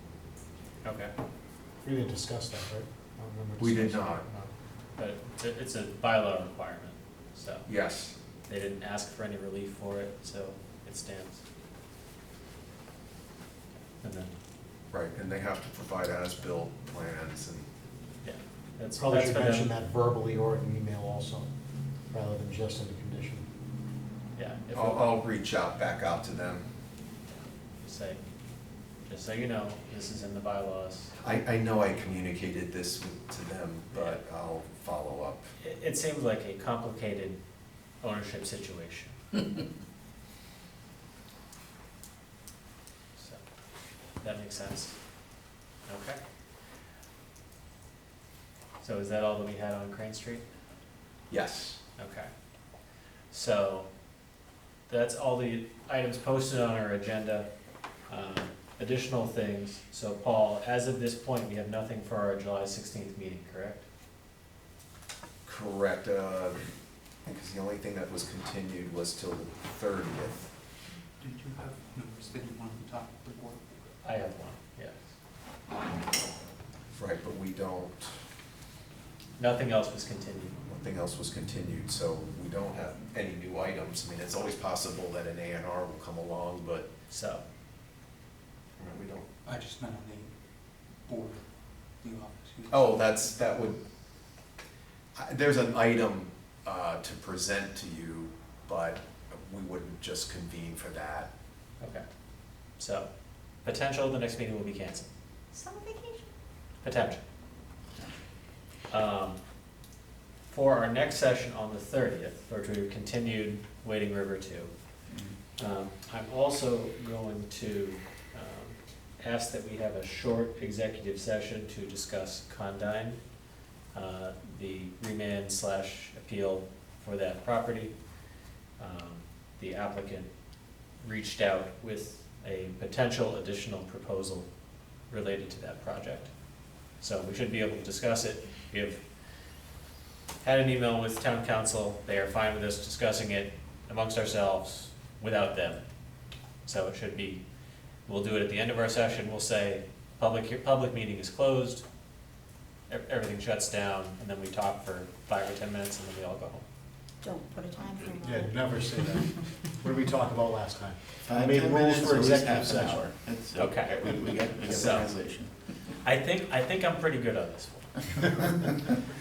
Okay, We didn't discuss that, right? I don't remember We did discussing not. that. No. but it's a, it's a bylaw requirement, so Yes, they didn't ask for any relief for it, so it stands. And then, right, and they have to provide as-built plans and yeah, that's, that's for Probably should mention them. that verbally or in email also, rather than just in the condition. Yeah, if I'll, it, I'll reach out, back out to them. say, just so you know, this is in the bylaws. I, I know I communicated this with- to them, but I'll follow up. It, it seemed like a complicated ownership situation. So, that makes sense. Okay. So is that all that we had on Crane Street? Yes, Okay. So, that's all the items posted on our agenda. Um, Additional things, so Paul, as of this point, we have nothing for our July sixteenth meeting, correct? correct, uh, because the only thing that was continued was till the thirtieth. Did you have numbers that you wanted to talk to the board? I have one, yes. Right, but we don't, Nothing else was continued. nothing else was continued, so we don't have any new items. I mean, it's always possible that an A and R will come along, but So, you know, we don't. I just meant on the board, the office. you know. Oh, that's, that would, I- there's an item uh, to present to you, but we wouldn't just convene for that. okay. So, potential, the next meeting will be canceled. Summer vacation? Potential. Um, For our next session on the thirtieth, or to continued Wading River two, Um, I'm also going to um, ask that we have a short executive session to discuss Condyne, uh, the remand slash appeal for that property. Um, The applicant reached out with a potential additional proposal related to that project. So we should be able to discuss it. We have had an email with town council. They are fine with us discussing it amongst ourselves without them. So it should be, we'll do it at the end of our session. We'll say, public, he- public meeting is closed. E- Everything shuts down and then we talk for five or 10 minutes and then we all go home. Don't put a time frame on Yeah, it. never say that. What did we talk about last time? Five, Made ten rules minutes for or at least executive half an session. hour. That's- Okay. We, we got, we got So- translation. I think, I think I'm pretty good on this one.